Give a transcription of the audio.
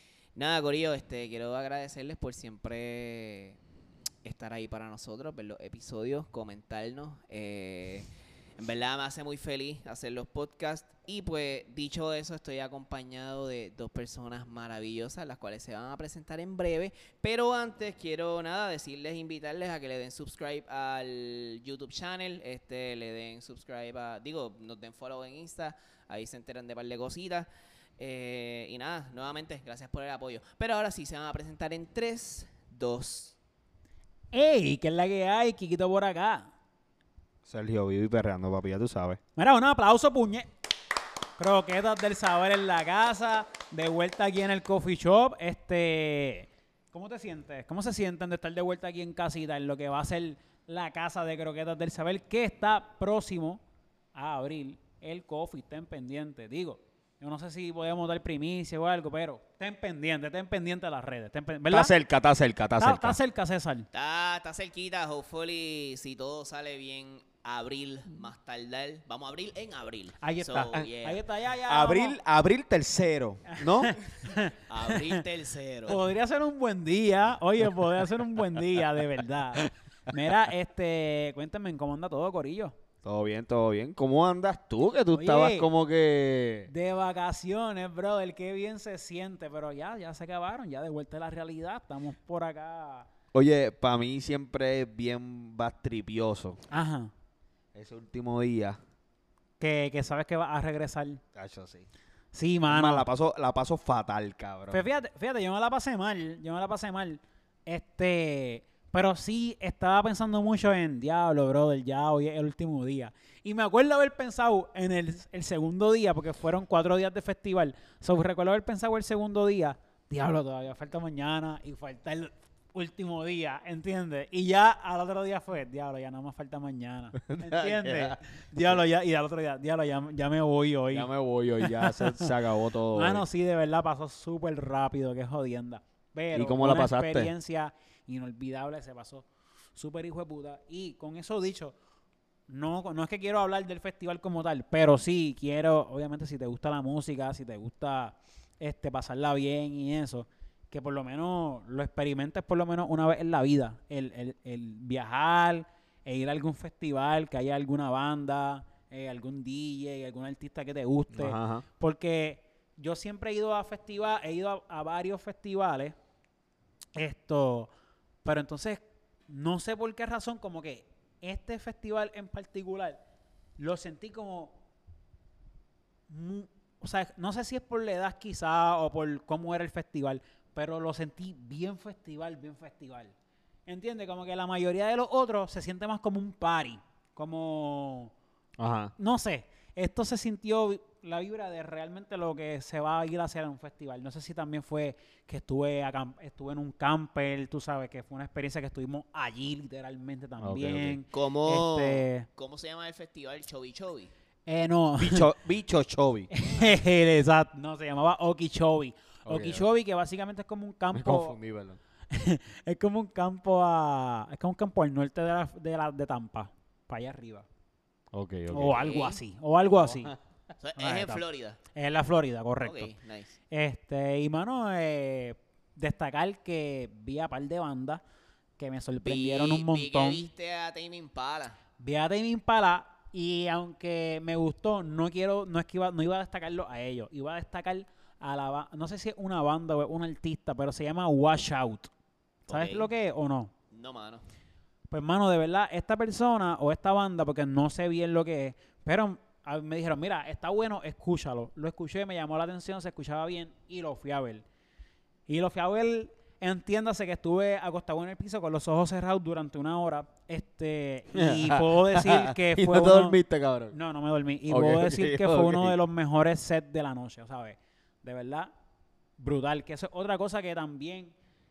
nada, Corillo, este, quiero agradecerles por siempre estar ahí para nosotros, ver los episodios, comentarnos. eh, en verdad me hace muy feliz hacer los podcasts. Y pues, dicho eso, estoy acompañado de dos personas maravillosas, las cuales se van a presentar en breve. Pero antes quiero nada decirles, invitarles a que le den subscribe al YouTube channel, este, le den subscribe a, digo, nos den follow en Insta, ahí se enteran de par de cositas. Eh, y nada, nuevamente, gracias por el apoyo. Pero ahora sí, se van a presentar en 3, 2, ¡Ey! ¿Qué es la que hay? Kikito por acá. Sergio, vivo y perreando, papi, ya tú sabes. Mira, un aplauso, puñe. Croquetas del saber en la casa. De vuelta aquí en el coffee shop. Este. ¿Cómo te sientes? ¿Cómo se sienten de estar de vuelta aquí en casita en lo que va a ser la casa de croquetas del saber que está próximo a abrir el coffee? Estén pendientes. Digo, yo no sé si podemos dar primicia o algo, pero estén pendientes, estén pendientes a las redes. Estén pen- ¿Verdad? Está cerca, está cerca, está Está- cerca. está cerca, César. Está, está cerquita, hopefully, si todo sale bien, abril más tardar. Vamos a abrir en abril. Ahí So, está. ah, yeah, Ahí está, ya, ya. Abril, abril tercero, ¿no? Abril tercero. Podría ser un buen día. Oye, podría ser un buen día, de verdad. Mira, este, cuéntame cómo anda todo, Corillo. todo bien, todo bien. ¿Cómo andas tú? Que tú Oye. estabas como que... De vacaciones, brother, qué bien se siente, pero ya, ya se acabaron, ya de vuelta a la realidad, estamos por acá. Oye, para mí siempre es bien bastripioso. Ajá. Ese último día. Que, que sabes que vas a regresar. Cacho, sí. Sí, Es mano. más, la paso, la paso fatal, cabrón. Pues fíjate, fíjate, yo me la pasé mal, yo me la pasé mal. Este, pero sí estaba pensando mucho en diablo, brother, ya hoy es el último día. Y me acuerdo haber pensado en el, el segundo día, porque fueron cuatro días de festival. So, recuerdo haber pensado el segundo día, diablo, todavía falta mañana y falta el último día, ¿entiendes? Y ya al otro día fue, diablo, ya nada más falta mañana, ¿entiendes? diablo, ya, y al otro día, diablo, ya, ya me voy hoy. Ya me voy hoy, ya se, se acabó todo. Mano, hoy. sí, de verdad pasó súper rápido, qué jodienda. Pero ¿Y cómo la una pasaste? experiencia inolvidable se pasó. Súper hijo de puta. Y con eso dicho, no, no es que quiero hablar del festival como tal, pero sí quiero, obviamente, si te gusta la música, si te gusta este pasarla bien y eso, que por lo menos lo experimentes por lo menos una vez en la vida. El, el- el viajar e ir a algún festival, que haya alguna banda, eh, algún DJ, algún artista que te guste. Ajá, ajá. Porque yo siempre he ido a festivales, he ido a, a varios festivales, esto, pero entonces no sé por qué razón, como que este festival en particular lo sentí como, mu- o sea, no sé si es por la edad quizá o por cómo era el festival, pero lo sentí bien festival, bien festival. ¿Entiendes? Como que la mayoría de los otros se siente más como un party, como Ajá. no sé, esto se sintió vi- la vibra de realmente lo que se va a ir a hacer en un festival. No sé si también fue que estuve acam- estuve en un camper, tú sabes, que fue una experiencia que estuvimos allí literalmente Ah, también. ¿Cómo, Este- ¿Cómo se llama el festival? Chobi Chobi. Eh, no, Bicho, bicho chovi. exacto, no, se llamaba Okeechobee. Ok, ok. Okeechobee, que básicamente es como un Me campo, confundí, perdón. es como un campo a, es como un campo al norte de, la, de, la- de Tampa, para allá arriba, Ok, o ok. Oh. algo así, o algo así. O sea, Ah, es en está. Florida. En la Florida, correcto. Ok, nice. Este, y mano, eh, destacar que vi a par de bandas que me sorprendieron Vi- un vi que montón. Vi, viste a Tame Impala. a Tame Impala y aunque me gustó, no quiero, no es que iba, no iba a destacarlo a ellos, iba a destacar a la ba- no sé si es una banda o es un artista, pero se llama Wash Out. ¿Sabes Ok. lo que es o no? No, mano. Pues, mano, de verdad, esta persona o esta banda, porque no sé bien lo que es, pero a mí me dijeron, mira, está bueno, escúchalo. Lo escuché, me llamó la atención, se escuchaba bien y lo fui a ver. Y lo fui a ver, entiéndase que estuve acostado en el piso con los ojos cerrados durante una hora. Este, y puedo decir que y fue no te uno- dormiste, cabrón. no, no me dormí. Y Ok, puedo decir ok, que fue uno ok. de los mejores sets de la noche, ¿sabes? De verdad, brutal. Que eso es otra cosa que también,